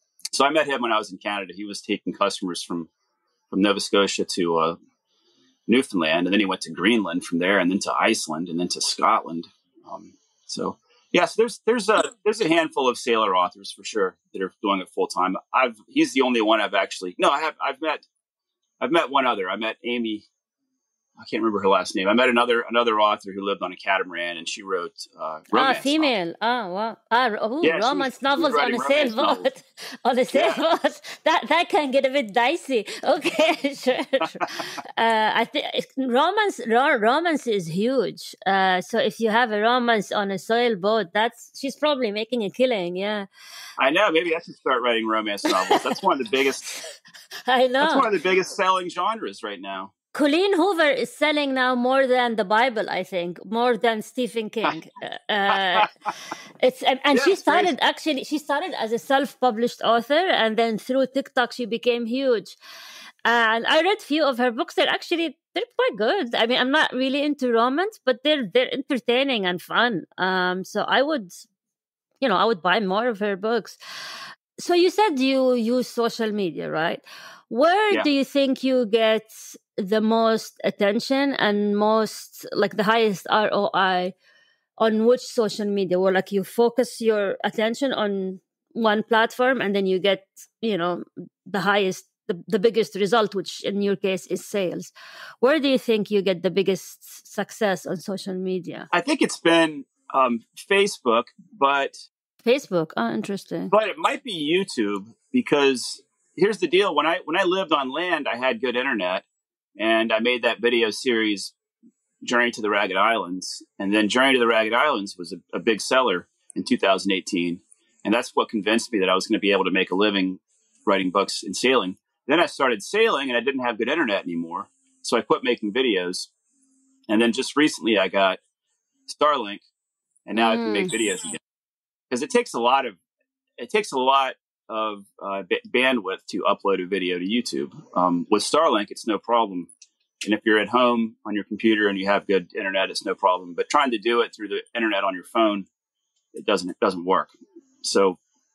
So I met him when I was in Canada. He was taking customers from from Nova Scotia to uh, Newfoundland, and then he went to Greenland from there, and then to Iceland, and then to Scotland. Um, so yes, there's there's a there's a handful of sailor authors for sure that are doing it full time. I've he's the only one I've actually no I have I've met I've met one other. I met Amy. I can't remember her last name. I met another another author who lived on a catamaran, and she wrote uh, Ah, romance female. Ah, wow. Ah, ooh, Yeah, romance was novels on a sailboat. on a Yeah. sailboat. That that can get a bit dicey. Okay, sure. uh, I think romance ro- romance is huge. Uh, so if you have a romance on a sailboat, that's she's probably making a killing. Yeah, I know. Maybe I should start writing romance novels. That's one of the biggest. I know. That's one of the biggest selling genres right now. Colleen Hoover is selling now more than the Bible, I think, more than Stephen King. Uh, it's and, and Yeah, she started actually. She started as a self-published author, and then through TikTok, she became huge. And I read few of her books. They're actually they're quite good. I mean, I'm not really into romance, but they're they're entertaining and fun. Um, so I would, you know, I would buy more of her books. So you said you use social media, right? Where Yeah. do you think you get the most attention and most like the highest ROI on which social media? Where like you focus your attention on one platform and then you get, you know, the highest the, the biggest result, which in your case is sales. Where do you think you get the biggest success on social media? I think it's been um, Facebook, but Facebook. Oh, interesting. but it might be YouTube because here's the deal: when I when I lived on land, I had good internet, and I made that video series, Journey to the Ragged Islands, and then Journey to the Ragged Islands was a, a big seller in 2018, and that's what convinced me that I was going to be able to make a living writing books and sailing. Then I started sailing and I didn't have good internet anymore. So I quit making videos. And then just recently I got Starlink and now mm. I can make mm. videos again. Because it takes a lot of, it takes a lot of uh, b- bandwidth to upload a video to YouTube. Um, with Starlink, it's no problem. And if you're at home on your computer and you have good internet, it's no problem. But trying to do it through the internet on your phone, it doesn't it doesn't work. So,